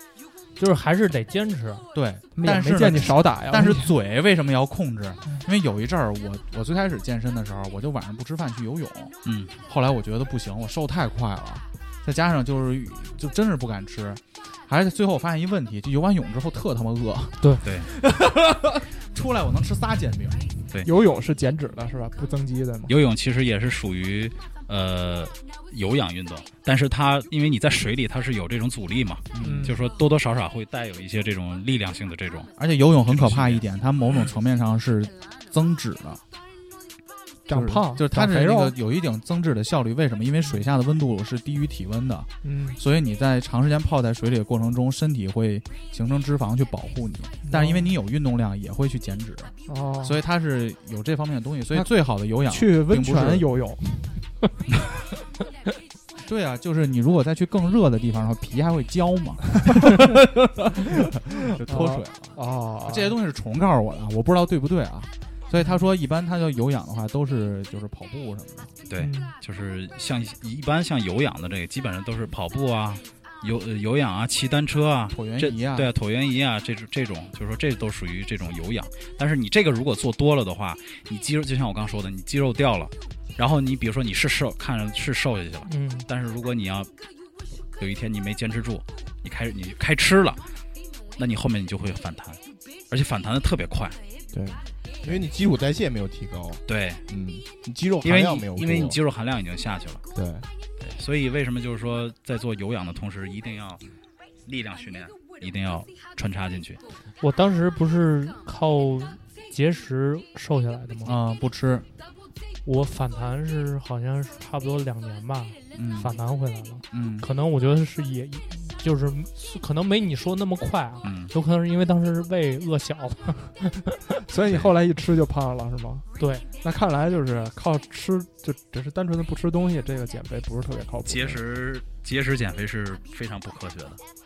就是还是得坚持。对，也但是没呢见你少嗯打呀，但是嘴为什么要控制？因为有一阵儿，我我最开始健身的时候，我就晚上不吃饭去游泳。嗯，后来我觉得不行，我瘦太快了，再加上就是就真是不敢吃，还是最后我发现一问题，就游完泳之后特他妈饿。对对， 出来我能吃仨煎饼。游泳是减脂的是吧？不增肌的嘛。游泳其实也是属于呃有氧运动，但是它因为你在水里，它是有这种阻力嘛，嗯就是说多多少少会带有一些这种力量性的这种。而且游泳很可怕一点，它某种层面上是增脂的，长胖，就是它长是肥那肉个，有一定增脂的效率。为什么？因为水下的温度是低于体温的，嗯，所以你在长时间泡在水里的过程中，身体会形成脂肪去保护你，但是因为你有运动量，也会去减脂，哦，所以它是有这方面的东西。所以最好的有氧，去温并不泉是游泳，对啊，就是你如果再去更热的地方的话，皮还会焦嘛，就脱水了。哦，这些东西是虫告诉我的，我不知道对不对啊。所以他说，一般他要有氧的话，都是就是跑步什么的。对，就是像一一般像有氧的这个，基本上都是跑步啊、有呃有氧啊、骑单车啊、椭圆这仪啊对啊，椭圆仪啊，这种这种，就是说这都属于这种有氧。但是你这个如果做多了的话，你肌肉就像我刚说的，你肌肉掉了，然后你比如说你是瘦，看着是瘦下去了，嗯，但是如果你要有一天你没坚持住，你开始你开吃了，那你后面你就会反弹，而且反弹的特别快。对，因为你基础代谢没有提高，对，嗯，你肌肉含因为量没有你因为多你肌肉含量已经下去了，对，对，所以为什么就是说在做有氧的同时，一定要力量训练，一定要穿插进去。我当时不是靠节食瘦下来的吗？啊、不吃，我反弹是好像是差不多两年吧，嗯反弹回来了。嗯可能我觉得是也，就是可能没你说那么快啊，嗯，有可能是因为当时胃饿小了。所以你后来一吃就胖了是吗？对，那看来就是靠吃，就只是单纯的不吃东西，这个减肥不是特别靠谱。节食节食减肥是非常不科学的。